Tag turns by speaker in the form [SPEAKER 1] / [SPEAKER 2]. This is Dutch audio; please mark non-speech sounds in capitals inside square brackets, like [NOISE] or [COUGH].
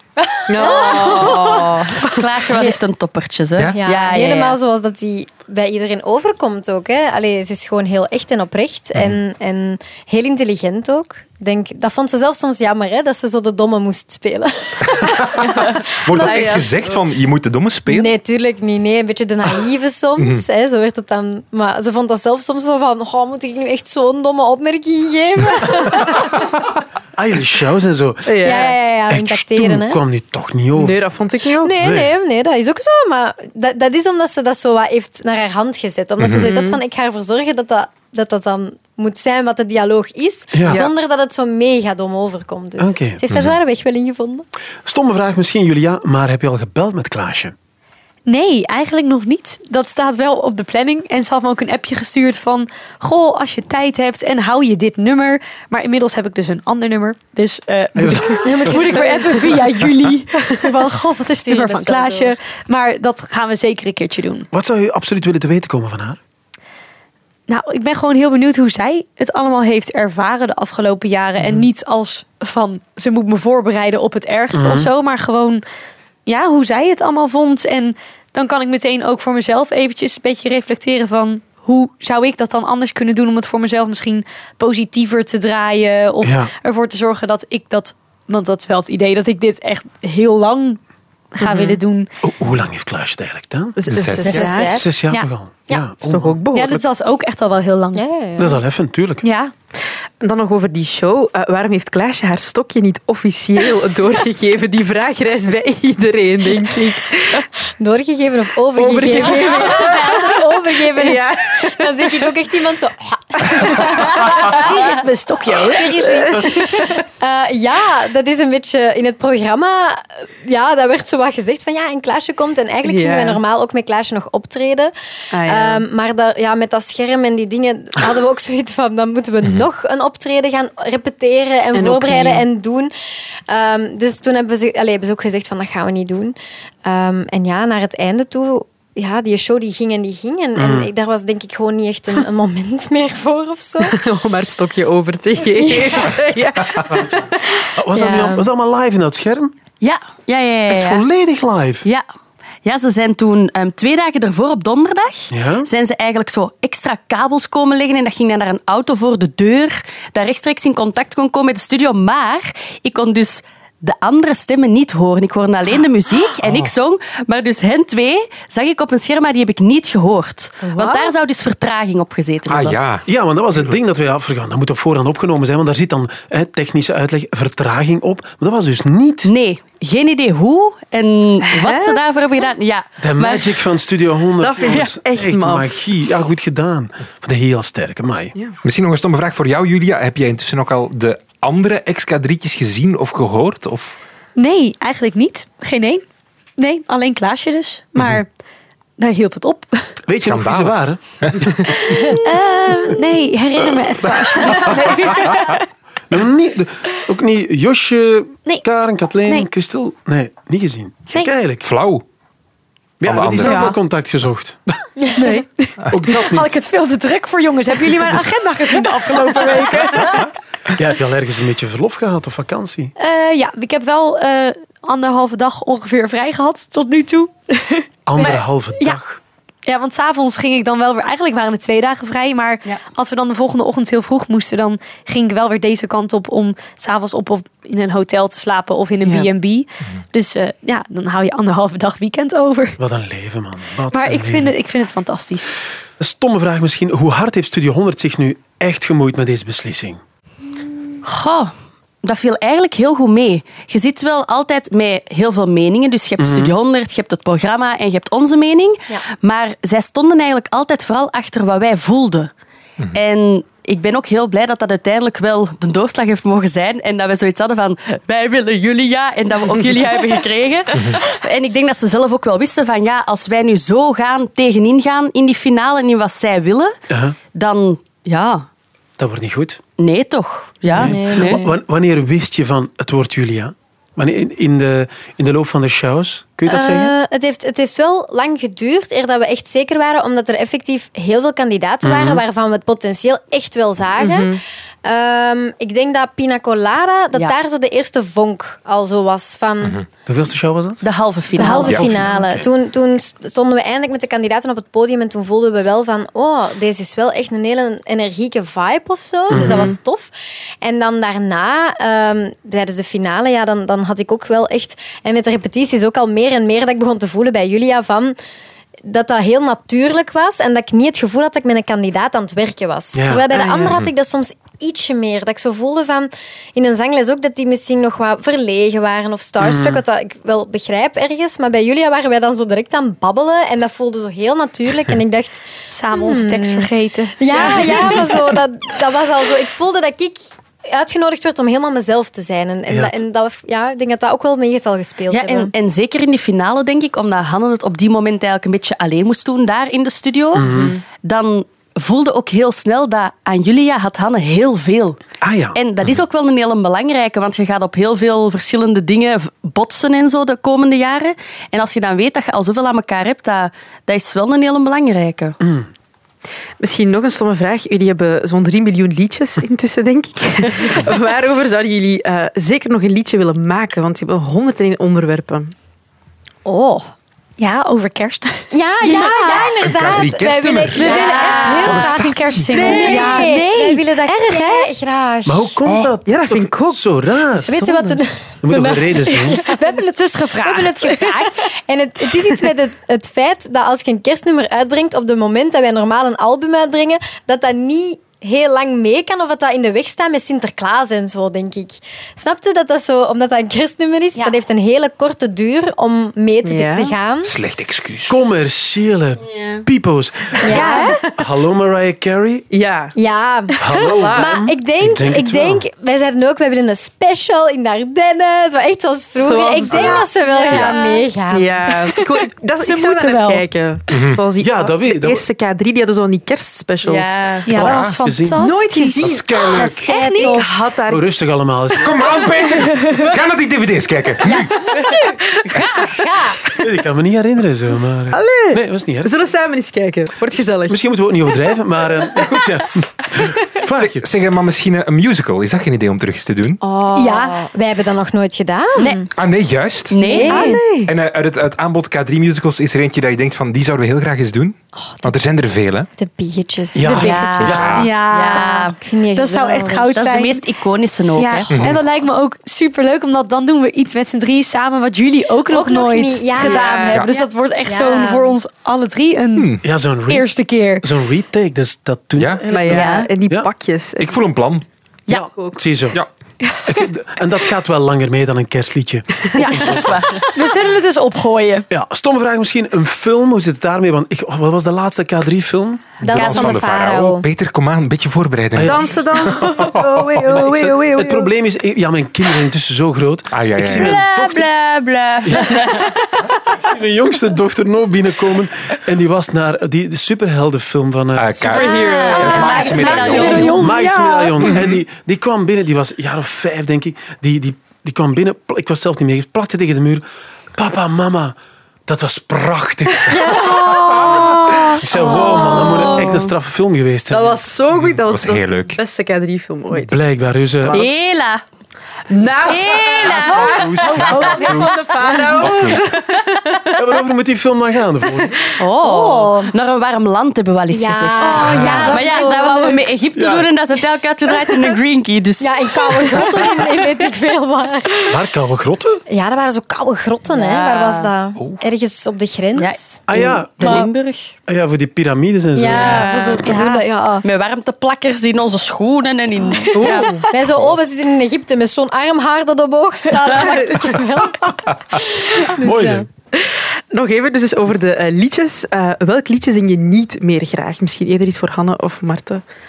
[SPEAKER 1] [LAUGHS] Klaasje was echt een toppertje. Hè?
[SPEAKER 2] Ja?
[SPEAKER 3] Ja, helemaal zoals dat die bij iedereen overkomt ook. Hè. Allee, ze is gewoon heel echt en oprecht en, en heel intelligent ook. Ik Denk, dat vond ze zelf soms jammer, hè, dat ze zo de domme moest spelen.
[SPEAKER 2] Wordt dat echt gezegd van, je moet de domme spelen?
[SPEAKER 3] Nee, tuurlijk niet. Nee, een beetje de naïeve soms. Hè, zo werd het dan. Maar ze vond dat zelf soms zo van... Oh, moet ik nu echt zo'n domme opmerking geven?
[SPEAKER 4] Ah, jullie shows en zo.
[SPEAKER 5] Ja.
[SPEAKER 3] Ja, ja, ja. ja
[SPEAKER 4] Echt
[SPEAKER 3] impacteren,
[SPEAKER 4] stoem
[SPEAKER 3] hè.
[SPEAKER 4] kwam die toch niet over.
[SPEAKER 5] Nee, dat vond ik niet ook.
[SPEAKER 3] Nee,
[SPEAKER 4] Nee.
[SPEAKER 3] nee, nee, dat is ook zo. Maar dat, dat is omdat ze dat zo wat heeft naar haar hand gezet. Omdat
[SPEAKER 4] Mhm.
[SPEAKER 3] ze zoiets had van... Ik ga ervoor zorgen dat dat, dat dat dan moet zijn wat de dialoog is.
[SPEAKER 4] Ja.
[SPEAKER 3] Zonder dat het zo mega dom overkomt. Dus
[SPEAKER 4] Oké. Mhm.
[SPEAKER 3] ze heeft daar zware weg wel in gevonden.
[SPEAKER 4] Stomme vraag misschien, Julia, maar heb je al gebeld met Klaasje?
[SPEAKER 6] Nee, eigenlijk nog niet. Dat staat wel op de planning. En ze had me ook een appje gestuurd van... Goh, als je tijd hebt en hou je dit nummer. Maar inmiddels heb ik dus een ander nummer. Dus eh, moet, ik, moet ik weer even via jullie. Zo van, goh, wat is het
[SPEAKER 3] Stuur je
[SPEAKER 6] nummer van
[SPEAKER 3] dat wel door?
[SPEAKER 6] Klaasje? Maar dat gaan we zeker een keertje doen.
[SPEAKER 4] Wat zou je absoluut willen te weten komen van haar?
[SPEAKER 6] Nou, ik ben gewoon heel benieuwd hoe zij het allemaal heeft ervaren de afgelopen jaren. En niet als van ze moet me voorbereiden op het ergste of zo, maar gewoon ja, hoe zij het allemaal vond. En dan kan ik meteen ook voor mezelf eventjes een beetje reflecteren van hoe zou ik dat dan anders kunnen doen om het voor mezelf misschien positiever te draaien of
[SPEAKER 4] Ja.
[SPEAKER 6] ervoor te zorgen dat ik dat, want dat is wel het idee dat ik dit echt heel lang ga willen doen.
[SPEAKER 4] Ho- hoe lang heeft Klaasje het eigenlijk gedaan?
[SPEAKER 5] Dus,
[SPEAKER 2] Zes
[SPEAKER 5] dus-
[SPEAKER 2] jaar.
[SPEAKER 6] Ja.
[SPEAKER 3] Ja.
[SPEAKER 4] Zes jaar
[SPEAKER 6] Ja.
[SPEAKER 4] toch al?
[SPEAKER 3] Ja.
[SPEAKER 4] Dat
[SPEAKER 5] is toch ook
[SPEAKER 6] Ja,
[SPEAKER 5] behoorlijk.
[SPEAKER 6] dat was ook echt al wel heel lang.
[SPEAKER 3] Ja, ja, ja.
[SPEAKER 4] Dat is al even, natuurlijk.
[SPEAKER 6] Ja.
[SPEAKER 5] En Dan nog over die show. Eh, waarom heeft Klaasje haar stokje niet officieel [LAUGHS] doorgegeven? Die vraag reist bij iedereen, denk ik.
[SPEAKER 3] Doorgegeven of overgegeven?
[SPEAKER 5] Overgegeven.
[SPEAKER 3] Ja, [LAUGHS] dat is bij altijd overgegeven.
[SPEAKER 5] Ja.
[SPEAKER 3] Dan zeg ik ook echt iemand zo... "Ha,
[SPEAKER 6] [LAUGHS] Hier is mijn stokje hoor.
[SPEAKER 3] seriously?" Eh, ja, dat is een beetje in het programma. eh, Ja, daar werd zo wat gezegd van ja, en Klaasje komt. En eigenlijk gingen
[SPEAKER 5] Ja.
[SPEAKER 3] wij normaal ook met Klaasje nog optreden.
[SPEAKER 5] Ah, ja.
[SPEAKER 3] Ehm, maar daar- ja, met dat scherm en die dingen hadden we ook [LAUGHS] zoiets van... dan moeten we nog een optreden gaan repeteren en,
[SPEAKER 5] En
[SPEAKER 3] voorbereiden
[SPEAKER 5] opnieuw.
[SPEAKER 3] en doen. Ehm, dus toen hebben ze, allee, hebben ze ook gezegd van dat gaan we niet doen. Ehm, en ja, naar het einde toe... Ja, die show die ging en die ging. En, en ik- daar was denk ik gewoon niet echt een, een moment [LAUGHS] meer voor of zo.
[SPEAKER 5] [LAUGHS] Om haar stokje over te geven. Ja.
[SPEAKER 4] Ah, Was, dat
[SPEAKER 3] Ja.
[SPEAKER 4] nu al- was dat allemaal live in dat scherm?
[SPEAKER 1] Ja, ja, ja. ja,
[SPEAKER 4] Echt
[SPEAKER 1] ja.
[SPEAKER 4] volledig live?
[SPEAKER 1] Ja. Ja, ze zijn toen ehm, twee dagen ervoor op donderdag
[SPEAKER 4] Ja.
[SPEAKER 1] zijn ze eigenlijk zo extra kabels komen leggen en dat ging dan naar een auto voor de deur, daar rechtstreeks in contact kon komen met de studio. Maar ik kon dus de andere stemmen niet horen. Ik hoorde alleen de muziek en ik zong, maar dus hen twee zag ik op een scherm, maar die heb ik niet gehoord. Want daar zou dus vertraging op gezeten
[SPEAKER 2] Ah
[SPEAKER 1] hebben.
[SPEAKER 2] ja.
[SPEAKER 4] Ja, want dat was het ding dat wij afgegaan. Dat moet op voorhand opgenomen zijn, want daar zit dan hè, technische uitleg, vertraging op. Maar dat was dus niet
[SPEAKER 1] Nee, geen idee hoe en wat ze daarvoor hebben gedaan. Ja,
[SPEAKER 4] de
[SPEAKER 1] maar-
[SPEAKER 4] magic van Studio 100.
[SPEAKER 5] Dat vind ik
[SPEAKER 4] jongens.
[SPEAKER 5] echt
[SPEAKER 4] Echt
[SPEAKER 5] maf.
[SPEAKER 4] magie. Ja, goed gedaan. Van de heel sterke, mij.
[SPEAKER 2] Misschien nog een stomme vraag voor jou, Julia. Heb jij intussen ook al de andere XK3'tjes gezien of gehoord? Of...
[SPEAKER 6] Nee, eigenlijk niet. Geen één. Nee, alleen Klaasje dus. Maar daar hield het op.
[SPEAKER 4] Weet je nog wie ze
[SPEAKER 2] Schandalig.
[SPEAKER 4] waren?
[SPEAKER 6] Eh, nee, herinner me even. alsjeblieft. Nee.
[SPEAKER 4] Nog niet, de- ook niet Josje,
[SPEAKER 6] Nee.
[SPEAKER 4] Karen, Kathleen,
[SPEAKER 6] Nee.
[SPEAKER 4] Christel. Nee, niet gezien. Gek
[SPEAKER 6] Nee.
[SPEAKER 4] eigenlijk.
[SPEAKER 2] Flauw.
[SPEAKER 4] Ja,
[SPEAKER 2] Alle
[SPEAKER 4] hebben die
[SPEAKER 2] anderen.
[SPEAKER 4] zelf
[SPEAKER 5] Ja.
[SPEAKER 4] wel contact
[SPEAKER 6] [LAUGHS]
[SPEAKER 4] gezocht. [LAUGHS] Ook dat
[SPEAKER 6] Had
[SPEAKER 4] niet.
[SPEAKER 6] ik het veel te druk voor jongens. Hebben jullie mijn agenda gezien de afgelopen weken?
[SPEAKER 4] Jij hebt al ergens een beetje verlof gehad of vakantie.
[SPEAKER 6] Eh, ja, ik heb wel eh, anderhalve dag ongeveer vrij gehad tot nu toe. [LAUGHS]
[SPEAKER 4] Anderhalve
[SPEAKER 6] ja.
[SPEAKER 4] dag.
[SPEAKER 6] Ja, want s'avonds ging ik dan wel weer... Eigenlijk waren het twee dagen vrij. Maar
[SPEAKER 1] Ja.
[SPEAKER 6] als we dan de volgende ochtend heel vroeg moesten... dan ging ik wel weer deze kant op om s'avonds op, op in een hotel te slapen of in een
[SPEAKER 1] Ja.
[SPEAKER 6] B&B. Dus eh, ja, dan hou je anderhalve dag weekend over.
[SPEAKER 4] Wat een leven, man. Wat
[SPEAKER 6] Maar
[SPEAKER 4] een
[SPEAKER 6] ik vind,
[SPEAKER 4] leven.
[SPEAKER 6] het, ik vind het fantastisch.
[SPEAKER 4] Een stomme vraag misschien. Hoe hard heeft Studio 100 zich nu echt gemoeid met deze beslissing?
[SPEAKER 1] Goh, dat viel eigenlijk heel goed mee. Je zit wel altijd met heel veel meningen. Dus je hebt Studio 100, je hebt het programma en je hebt onze mening.
[SPEAKER 3] Ja.
[SPEAKER 1] Maar zij stonden eigenlijk altijd vooral achter wat wij voelden. En ik ben ook heel blij dat dat uiteindelijk wel de doorslag heeft mogen zijn. En dat we zoiets hadden van, wij willen Julia. En dat we ook Julia hebben gekregen. En ik denk dat ze zelf ook wel wisten van, ja, als wij nu zo gaan, tegenin gaan in die finale en in wat zij willen,
[SPEAKER 4] Uh-huh.
[SPEAKER 1] dan, ja,
[SPEAKER 4] Dat wordt niet goed.
[SPEAKER 1] nee toch. Ja, nee.
[SPEAKER 4] Wa- wa- wanneer wist je van het woord Julia? Wanneer, in, in de, in de loop van de shows? Kun je dat zeggen?
[SPEAKER 3] Eh, het, heeft, het heeft wel lang geduurd eer dat we echt zeker waren, omdat er effectief heel veel kandidaten
[SPEAKER 4] Mhm.
[SPEAKER 3] waren waarvan we het potentieel echt wel zagen. Ehm, ik denk dat Pina Colada, dat
[SPEAKER 1] Ja.
[SPEAKER 3] daar zo de eerste vonk al zo was van
[SPEAKER 4] De hoeveelste show was dat?
[SPEAKER 1] De halve
[SPEAKER 3] de
[SPEAKER 1] finale.
[SPEAKER 3] halve
[SPEAKER 4] Ja.
[SPEAKER 3] finale.
[SPEAKER 4] Oké.
[SPEAKER 3] Toen, toen stonden we eindelijk met de kandidaten op het podium en toen voelden we wel van, oh, deze is wel echt een hele energieke vibe of zo. Dus dat was tof. En dan daarna, ehm, tijdens de finale, ja, dan, dan had ik ook wel echt, en met de repetities ook al meer en meer dat ik begon te voelen bij Julia van dat dat heel natuurlijk was en dat ik niet het gevoel had dat ik met een kandidaat aan het werken was.
[SPEAKER 4] Ja. Hm.
[SPEAKER 3] Terwijl bij de
[SPEAKER 5] Ah, ja.
[SPEAKER 3] anderen had ik dat soms ietsje meer. Dat ik zo voelde van in een zangles ook dat die misschien nog wat verlegen waren of
[SPEAKER 4] Hm.
[SPEAKER 3] starstruck, wat dat ik wel begrijp ergens. Maar bij Julia waren wij dan zo direct aan het babbelen en dat voelde zo heel natuurlijk. En ik dacht,
[SPEAKER 6] Samen onze tekst vergeten.
[SPEAKER 3] [LAUGHS] ja, ja, maar zo, dat, dat was al zo. Ik voelde dat ik uitgenodigd werd om helemaal mezelf te zijn. En, en,
[SPEAKER 4] Ja.
[SPEAKER 3] dat, en dat, ja, ik denk dat dat ook wel mee zal gespeeld
[SPEAKER 1] Ja,
[SPEAKER 3] hebben.
[SPEAKER 1] en, en zeker in die finale, denk ik, omdat Hanne het op die moment eigenlijk een beetje alleen moest doen daar in de studio,
[SPEAKER 4] Mhm.
[SPEAKER 1] dan voelde ook heel snel dat aan Julia had Hanne heel veel.
[SPEAKER 4] Ah ja.
[SPEAKER 1] En dat is ook wel een heel belangrijke, want je gaat op heel veel verschillende dingen v- botsen en zo de komende jaren. En als je dan weet dat je al zoveel aan elkaar hebt, dat, dat is wel een heel belangrijke.
[SPEAKER 5] [LAUGHS]
[SPEAKER 4] Mhm.
[SPEAKER 5] Misschien nog een stomme vraag. Jullie hebben zo'n 3 miljoen liedjes intussen, denk ik. [LAUGHS] Waarover zouden jullie eh, zeker nog een liedje willen maken? Want je hebt 101 onderwerpen.
[SPEAKER 3] Oh.
[SPEAKER 6] Ja, over kerst.
[SPEAKER 3] Ja, ja, ja,
[SPEAKER 2] Een
[SPEAKER 3] inderdaad.
[SPEAKER 2] Carrie
[SPEAKER 3] Wij willen,
[SPEAKER 2] Kerstnummer.
[SPEAKER 3] we willen
[SPEAKER 6] Ja.
[SPEAKER 3] echt heel
[SPEAKER 6] Wat is
[SPEAKER 3] graag
[SPEAKER 6] dat?
[SPEAKER 3] een kerstsingle.
[SPEAKER 6] Nee.
[SPEAKER 3] Ja,
[SPEAKER 6] Nee.
[SPEAKER 3] Wij willen dat
[SPEAKER 6] Erg, hè?
[SPEAKER 3] graag.
[SPEAKER 4] Maar hoe
[SPEAKER 3] Eh,
[SPEAKER 4] komt dat?
[SPEAKER 5] ja, dat vind ik ook.
[SPEAKER 4] Zo raar.
[SPEAKER 3] Weet je wat? de-
[SPEAKER 4] Er moet toch
[SPEAKER 3] [LAUGHS]
[SPEAKER 4] een reden zijn?
[SPEAKER 3] We hebben het dus gevraagd. We hebben het gevraagd. En het, het is iets met het, het feit dat als je een kerstnummer uitbrengt op het moment dat wij normaal een album uitbrengen, dat dat niet heel lang mee kan of dat dat in de weg staat met Sinterklaas en zo, denk ik. Snap je dat dat zo, omdat dat een kerstnummer is, dat heeft een hele korte duur om mee te,
[SPEAKER 5] Ja.
[SPEAKER 3] te gaan.
[SPEAKER 2] Slecht excuus.
[SPEAKER 4] Commerciële pipo's.
[SPEAKER 3] Ja, hè?
[SPEAKER 4] Hallo Mariah Carey.
[SPEAKER 5] Ja.
[SPEAKER 3] ja.
[SPEAKER 4] Hallo.
[SPEAKER 3] Maar ik denk,
[SPEAKER 4] Ik denk
[SPEAKER 3] ik denk,
[SPEAKER 4] het
[SPEAKER 3] wij zeiden ook, wij willen een special in Dardenne, zo echt zoals vroeger.
[SPEAKER 5] Zoals-
[SPEAKER 3] ik denk
[SPEAKER 5] ja.
[SPEAKER 3] dat ze wel gaan meegaan.
[SPEAKER 5] Ja, ik, [LAUGHS] hoor- dat,
[SPEAKER 1] Ze
[SPEAKER 5] ik zou
[SPEAKER 1] moeten
[SPEAKER 5] daar
[SPEAKER 1] wel.
[SPEAKER 5] naar kijken. Zoals die,
[SPEAKER 4] Mhm. Ja, dat weet ik.
[SPEAKER 5] De
[SPEAKER 4] Dat-
[SPEAKER 5] eerste K3, die hadden zo'n die kerstspecials.
[SPEAKER 3] Ja, dat
[SPEAKER 4] Ah,
[SPEAKER 3] was
[SPEAKER 4] gezien.
[SPEAKER 3] fantastisch.
[SPEAKER 5] Nooit gezien.
[SPEAKER 4] Dat is keileuk.
[SPEAKER 3] Dat is kei
[SPEAKER 5] Echt niet? Ik
[SPEAKER 3] tof.
[SPEAKER 5] had daar...
[SPEAKER 4] Oh, rustig allemaal.
[SPEAKER 2] Kom aan, Peter. [LAUGHS] Ga naar die dvd's kijken.
[SPEAKER 3] Ja.
[SPEAKER 4] Ik kan me niet herinneren zo, maar... eh,
[SPEAKER 5] Allee.
[SPEAKER 4] Nee, dat was niet
[SPEAKER 5] We
[SPEAKER 4] erg.
[SPEAKER 5] zullen samen eens kijken. Wordt gezellig.
[SPEAKER 4] Misschien moeten we het niet overdrijven, maar eh, [LAUGHS] goed, ja. Vaagje.
[SPEAKER 2] Zeg, maar misschien een musical. Is dat geen idee om terug eens te doen?
[SPEAKER 3] Oh. Ja, wij hebben dat nog nooit gedaan.
[SPEAKER 1] Nee.
[SPEAKER 2] Ah, nee, juist.
[SPEAKER 1] Nee.
[SPEAKER 3] Ah, Nee.
[SPEAKER 2] En eh, uit het uit aanbod K3 musicals is er eentje dat je denkt van, die zouden we heel graag eens doen. Want er zijn er vele.
[SPEAKER 3] De biertjes.
[SPEAKER 4] Ja.
[SPEAKER 3] De biertjes.
[SPEAKER 2] Ja.
[SPEAKER 1] Ja.
[SPEAKER 3] Ik vind die
[SPEAKER 6] Dat zou
[SPEAKER 3] geweldig.
[SPEAKER 6] echt goud
[SPEAKER 1] Dat is de
[SPEAKER 6] zijn.
[SPEAKER 1] meest iconische ook. Hè.
[SPEAKER 6] Ja. En dat lijkt me ook superleuk, omdat dan doen we iets met z'n drie samen wat jullie ook nog
[SPEAKER 3] Ook nog
[SPEAKER 6] nooit
[SPEAKER 3] niet, ja.
[SPEAKER 6] gedaan
[SPEAKER 3] Ja.
[SPEAKER 6] hebben. Dus dat wordt echt
[SPEAKER 3] Ja.
[SPEAKER 6] zo'n voor ons alle drie een
[SPEAKER 4] Ja, zo'n re
[SPEAKER 6] eerste keer.
[SPEAKER 4] zo'n retake, dat, is- dat doet...
[SPEAKER 2] Ja.
[SPEAKER 5] Maar ja,
[SPEAKER 1] Ja.
[SPEAKER 5] en die
[SPEAKER 4] Ja.
[SPEAKER 5] pakjes.
[SPEAKER 2] Ik voel een plan.
[SPEAKER 4] Ja,
[SPEAKER 5] ook.
[SPEAKER 4] zie je zo. [LAUGHS]
[SPEAKER 2] Ja.
[SPEAKER 4] Ik- En dat gaat wel langer mee dan een kerstliedje.
[SPEAKER 6] Ja. We zullen het eens opgooien.
[SPEAKER 4] Ja, stomme vraag misschien. Een film, hoe zit het daarmee? Want ik, oh, wat was de laatste K3-film?
[SPEAKER 3] Dat
[SPEAKER 2] Dans
[SPEAKER 3] was van de farao.
[SPEAKER 2] Oh, Peter, kom aan, een beetje voorbereiden.
[SPEAKER 5] Dansen dan. Oh, wee, oh,
[SPEAKER 4] Ik
[SPEAKER 5] wee,
[SPEAKER 4] zat-
[SPEAKER 5] oh, wee, oh,
[SPEAKER 4] het probleem is, ik- ja, mijn kinderen zijn intussen zo groot.
[SPEAKER 2] Ah, ja, ja,
[SPEAKER 4] Ik zie
[SPEAKER 2] ja.
[SPEAKER 4] mijn, dochter, [LAUGHS]
[SPEAKER 1] Bla, bla.
[SPEAKER 4] ik zie mijn jongste dochter nog binnenkomen. En die was naar die, de superheldenfilm van... eh
[SPEAKER 2] Ah, K- Maarten
[SPEAKER 3] Maarten
[SPEAKER 2] Medaillon.
[SPEAKER 3] Medaillon.
[SPEAKER 4] Maïs Medaillon. En die, die kwam binnen, die was een jaar of vijf, denk ik. Die, die, die kwam binnen, pl- ik was zelf niet meer, plakte tegen de muur. Papa, mama, dat was prachtig. [LAUGHS] Ik zei, wow man, dat moet een- echt een straffe film geweest zijn.
[SPEAKER 5] Dat was zo goed. Dat was,
[SPEAKER 2] was heel
[SPEAKER 5] de
[SPEAKER 2] leuk.
[SPEAKER 5] beste K3-film ooit.
[SPEAKER 4] Blijkbaar, dus... eh,
[SPEAKER 1] Hela.
[SPEAKER 5] Naast
[SPEAKER 1] Hela.
[SPEAKER 5] oh, Naast van de Farao.
[SPEAKER 4] ja, waarover moet die film dan gaan? de volgende?
[SPEAKER 1] Oh. Naar een warm land hebben we al eens
[SPEAKER 3] Ja.
[SPEAKER 1] gezegd.
[SPEAKER 3] Oh, ja, dat
[SPEAKER 1] maar ja,
[SPEAKER 3] wil-
[SPEAKER 1] dat wouden we met Egypte
[SPEAKER 4] Ja.
[SPEAKER 1] doen en dat ze telkens uitgedraaid
[SPEAKER 3] [LAUGHS]
[SPEAKER 1] in een green key. Dus
[SPEAKER 3] Ja, in koude [LAUGHS] grotten, nee, weet ik veel waar.
[SPEAKER 4] Waar kan we grotten?
[SPEAKER 3] Ja, dat waren zo koude grotten, hè.
[SPEAKER 1] Ja.
[SPEAKER 3] Waar was dat? Ergens op de grens.
[SPEAKER 4] Ah ja,
[SPEAKER 1] de Limburg.
[SPEAKER 4] ah, ja voor die piramides en zo.
[SPEAKER 3] Ja, voor zo te doen. dat- Ja.
[SPEAKER 1] Met warmteplakkers in onze schoenen en in...
[SPEAKER 3] Wij zo, oh, we zitten in Egypte met zo'n armhaar dat omhoog staat. Dat maak ik wel.
[SPEAKER 4] Mooi zeg.
[SPEAKER 5] Nog even dus eens over de eh, liedjes. Eh, welk liedje zing je niet meer graag? Misschien eerder iets voor Hanne of Marten.